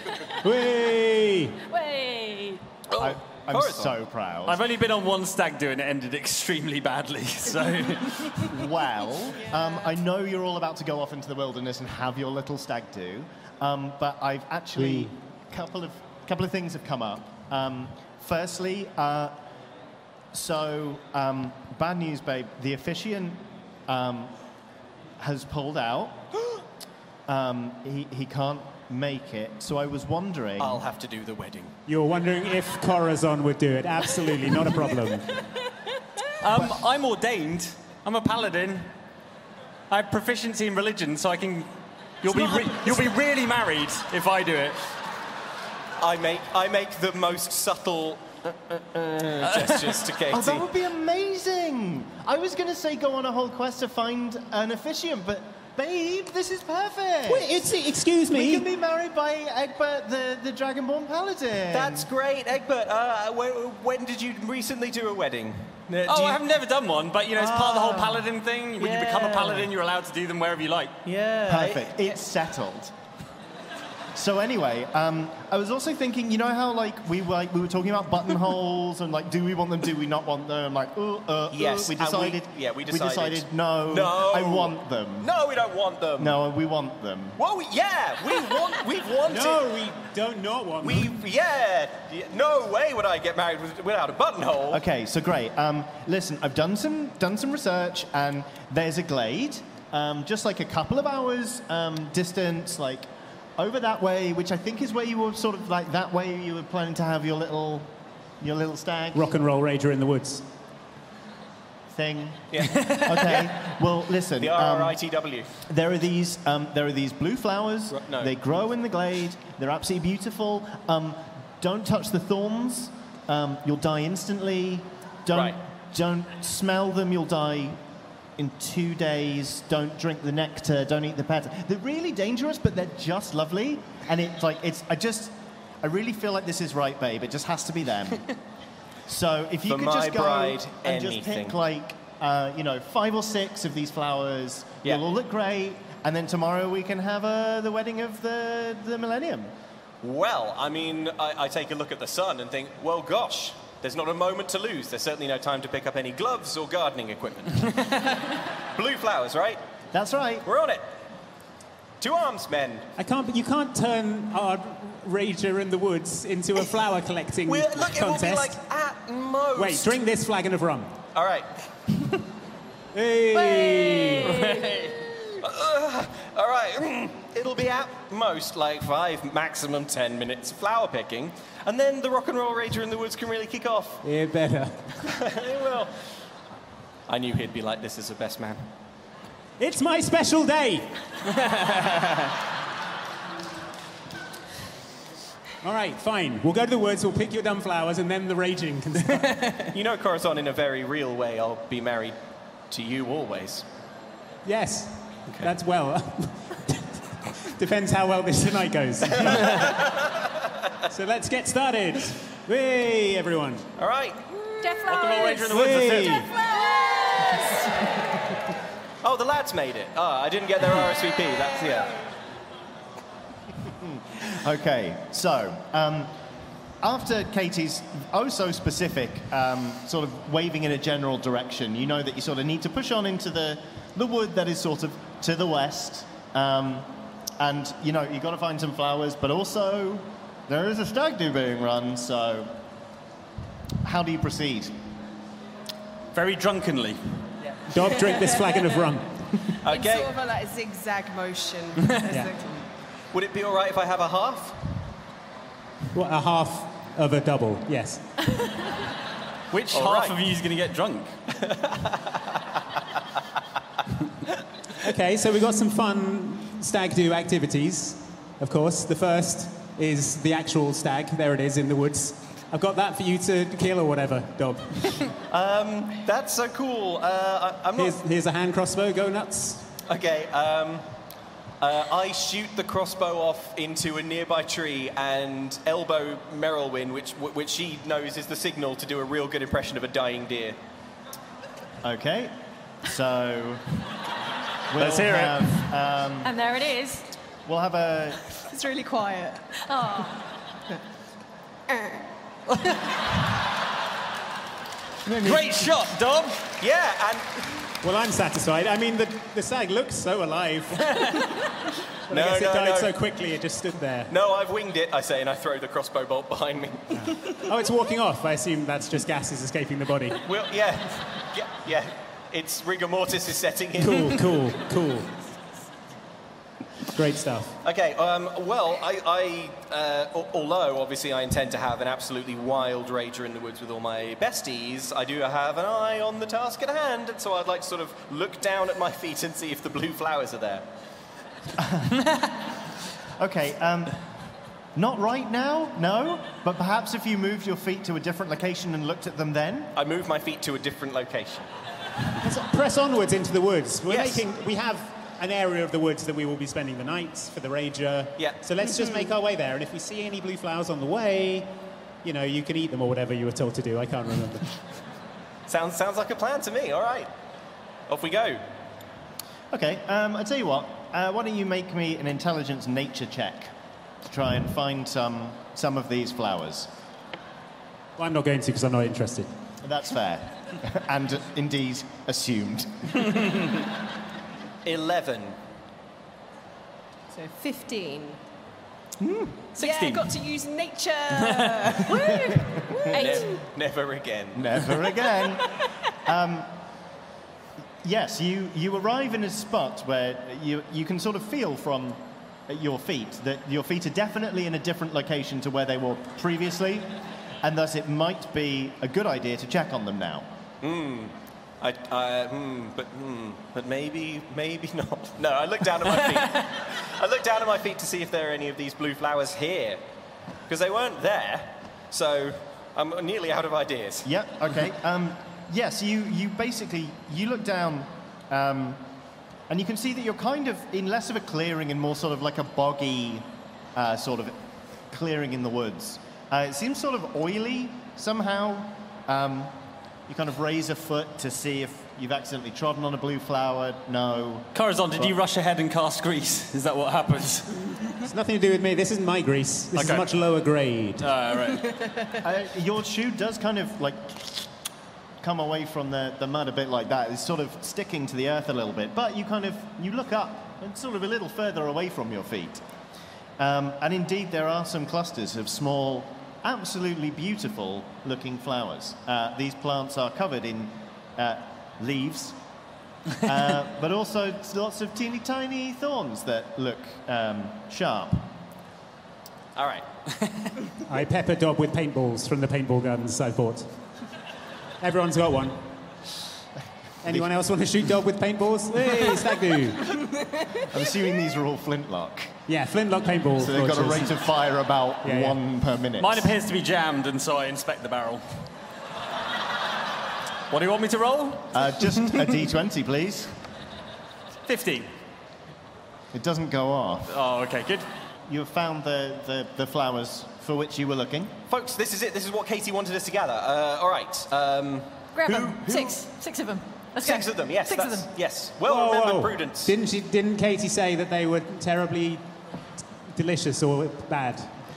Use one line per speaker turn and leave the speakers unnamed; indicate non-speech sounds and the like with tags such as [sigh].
Whee!
Way!
I, I'm
Corazon.
so proud.
Oh, I've only been on one stag do and it ended extremely badly. [laughs] So
[laughs] Well, um, I know you're all about to go off into the wilderness and have your little stag do, um, but I've actually couple of couple of things have come up. Um, firstly, uh, so um, bad news, babe. The officiant um, has pulled out. um, he he can't make it. So I was wondering.
I'll have to do the wedding.
You're wondering if Corazon would do it.
[laughs]
Absolutely, not a problem.
um, I'm ordained. I'm a paladin. I have proficiency in religion, so I can. You'll be re- you'll be really married if I do it.
I make I make the most subtle uh, uh, uh, gestures to Katie.
Oh, that would be amazing. I was going to say go on a whole quest to find an officiant, but babe, this is perfect.
Wait, it's- excuse me?
We can be married by Egbert, the, the Dragonborn Paladin.
That's great, Egbert. Uh, when, when did you recently do a wedding? Uh, do
oh,
you-
I have never done one, but you know, it's part of the whole
Ah.
paladin thing. When you become a
Yeah.
paladin, you're allowed to do them wherever you like.
Yeah.
Perfect. It's settled. So anyway, um, I was also thinking, you know how like we were, like we were talking about buttonholes and like, do we want them? Do we not want them? Like, ooh, uh, ooh,
Yes,
we
and we-
decided.
yeah, we decided.
no.
No.
I want them.
No, we don't want them.
No, we want them.
Well, we, yeah, we want.
[laughs]
We want
No,
it.
we don't not want.
We yeah. yeah, No way would I get married with- without a buttonhole.
Okay, so great. Um, listen, I've done some done some research, and there's a glade, um, just like a couple of hours um, distance, like over that way, which I think is where you were sort of like that way you were planning to have your little your little stag
Rock and roll rager in the woods.
thing.
[laughs]
okay. Well, listen.
The
um,
RRITW.
there are these um, there are these blue flowers.
no.
They grow in the glade. They're absolutely beautiful. Um, don't touch the thorns. Um, you'll die instantly. Don't don't smell them. You'll die in two days. Don't drink the nectar. Don't eat the petal. They're really dangerous, but they're just lovely. And it's like it's I just I really feel like this is right, babe. It just has to be
[laughs]
them. so if you
For
could
my
just go
bride,
and just
anything.
pick like uh, you know five or six of these flowers. They'll all look great, and then tomorrow we can have uh, the wedding of the the millennium.
Well, I mean, I, I take a look at the sun and think, well, gosh, there's not a moment to lose. There's certainly no time to pick up any gloves or gardening equipment. Blue flowers, right?
That's right.
We're on it. Two arms, men.
I can't. You can't turn our rager in the woods into a flower collecting
We're, look, it will be like
contest.
at most.
Wait, drink this flagon of rum.
All right.
Hey.
Ugh, [laughs] all right. Mm. It'll be at most like five, maximum ten minutes of flower picking, and then the rock and roll rager in the woods can really kick off.
Yeah, better.
it will. I knew he'd be like this as a best man.
It's my special day. All right, fine. We'll go to the woods. We'll pick your dumb flowers, and then the raging can start.
You know, Corazon, in a very real way, I'll be married to you always.
Yes, that's well. [laughs] Depends how well this tonight goes. so let's get started. Hey, everyone.
All right.
Death
Rock and roll
flowers.
rager in the woods. that's it.
Death flowers.
[laughs] Oh, the lads made it. Ah, I didn't get their RSVP. That's yeah.
Hmm. Okay, so um, after Katie's oh so specific um, sort of waving in a general direction, you know that you sort of need to push on into the, the wood that is sort of to the west. Um, and you know, you've got to find some flowers, but also there is a stag do being run, so how do you proceed?
Very drunkenly.
Don't drink this flagon
[laughs]
of
[laughs]
rum.
It's
Okay.
sort of a like, zigzag motion.
[laughs]
Would it be all right if I have a half?
What, a half of a double, yes.
Which
All right.
half of you is going to get drunk?
Okay, so we've got some fun stag do activities, of course. The first is the actual stag. There it is in the woods. I've got that for you to kill or whatever, Dob.
Um, that's so cool. Uh, I, I'm not.
Here's, here's a hand crossbow. Go nuts.
Okay. Um, uh, I shoot the crossbow off into a nearby tree and elbow Merylwyn, which which she knows is the signal to do a real good impression of a dying deer.
Okay, so we'll
Let's hear it.
have, Um,
and there it is.
we'll have a
It's really quiet.
Oh.
Great shot, Dob.
Yeah, and
Well, I'm satisfied. I mean, the, the stag looks so
[laughs]
alive. But I
No,
guess it
no,
died
no.
so quickly it just stood there.
No, I've winged it. I say, and I throw the crossbow bolt behind me.
Oh, it's walking off. I assume that's just gases escaping the
[laughs]
body.
Well, yeah, yeah, [laughs] yeah. It's rigor mortis is setting in.
Cool, cool, cool. Great stuff.
Okay, um, well, I, I uh, al- although obviously I intend to have an absolutely wild rager in the woods with all my besties, I do have an eye on the task at hand, and so I'd like to sort of look down at my [laughs] feet and see if the blue flowers are there.
Okay, um, not right now, no, but perhaps if you moved your feet to a different location and looked at them then.
I move my feet to a different location.
Press onwards into the woods. We're
Yes.
making, we have an area of the woods that we will be spending the night for the rager.
Yeah.
So let's just make our way there. And if we see any blue flowers on the way, you know, you can eat them or whatever you were told to do. I can't remember.
Sounds, sounds like a plan to me, all right. Off we go.
Okay, um, I tell you what, uh, why don't you make me an intelligence nature check to try and find some, some of these flowers?
Well, I'm not going to because I'm not interested.
That's fair. [laughs] and indeed assumed.
11.
[laughs] So 15. Yeah,
16.
got to use nature. Woo! Woo!
Ne- never again.
Never
[laughs]
again. um, yes, you, you arrive in a spot where you, you can sort of feel from your feet that your feet are definitely in a different location to where they were previously, and thus it might be a good idea to check on them now.
Hmm. I, I, hmm, but, hmm, but maybe, maybe [laughs] not. No, I look down at my feet. I look down at my feet to see if there are any of these blue flowers here, because they weren't there. So I'm nearly out of ideas.
Yep. Okay. Um, yes. You you basically you look down, um, and you can see that you're kind of in less of a clearing and more sort of like a boggy uh, sort of clearing in the woods. Uh, it seems sort of oily somehow. Um, you kind of raise a foot to see if you've accidentally trodden on a blue flower. No.
Corazon, did you rush ahead and cast grease? Is that what happens?
It's nothing to do with me. This isn't my grease. This
Okay.
is much lower grade.
[laughs] uh, your shoe does kind of like come away from the, the mud a bit like that. It's sort of sticking to the earth a little bit, but you kind of you look up and sort of a little further away from your feet. Um, and indeed, there are some clusters of small, absolutely beautiful looking flowers. Uh, these plants are covered in uh, leaves,
[laughs]
uh, but also lots of teeny tiny thorns that look um, sharp.
All right.
I pepper Dob with paintballs from the paintball guns I bought. Everyone's got one. Anyone else want to shoot Dob with paintballs? Hey, stag do.
I'm assuming these are all flintlock.
Yeah, flintlock paintballs.
So they've got a
launchers.
rate of fire about
Yeah, yeah.
one per minute.
Mine appears to be jammed, and so I inspect the barrel. What do you want me to roll?
Uh, just a d20, please.
15.
It doesn't go off.
Oh, okay, good.
You have found the, the, the flowers for which you were looking.
Folks, this is it. This is what Katie wanted us to gather. Uh, all right. Um,
Grab
who-
them.
who-
Six. Six of them. Let's
Six
go.
of them, yes.
Six of
that's-
them.
Yes. Well
Whoa,
remembered,
whoa.
Prudence.
Oh. Didn't she? Didn't Katie say that they were terribly delicious or bad?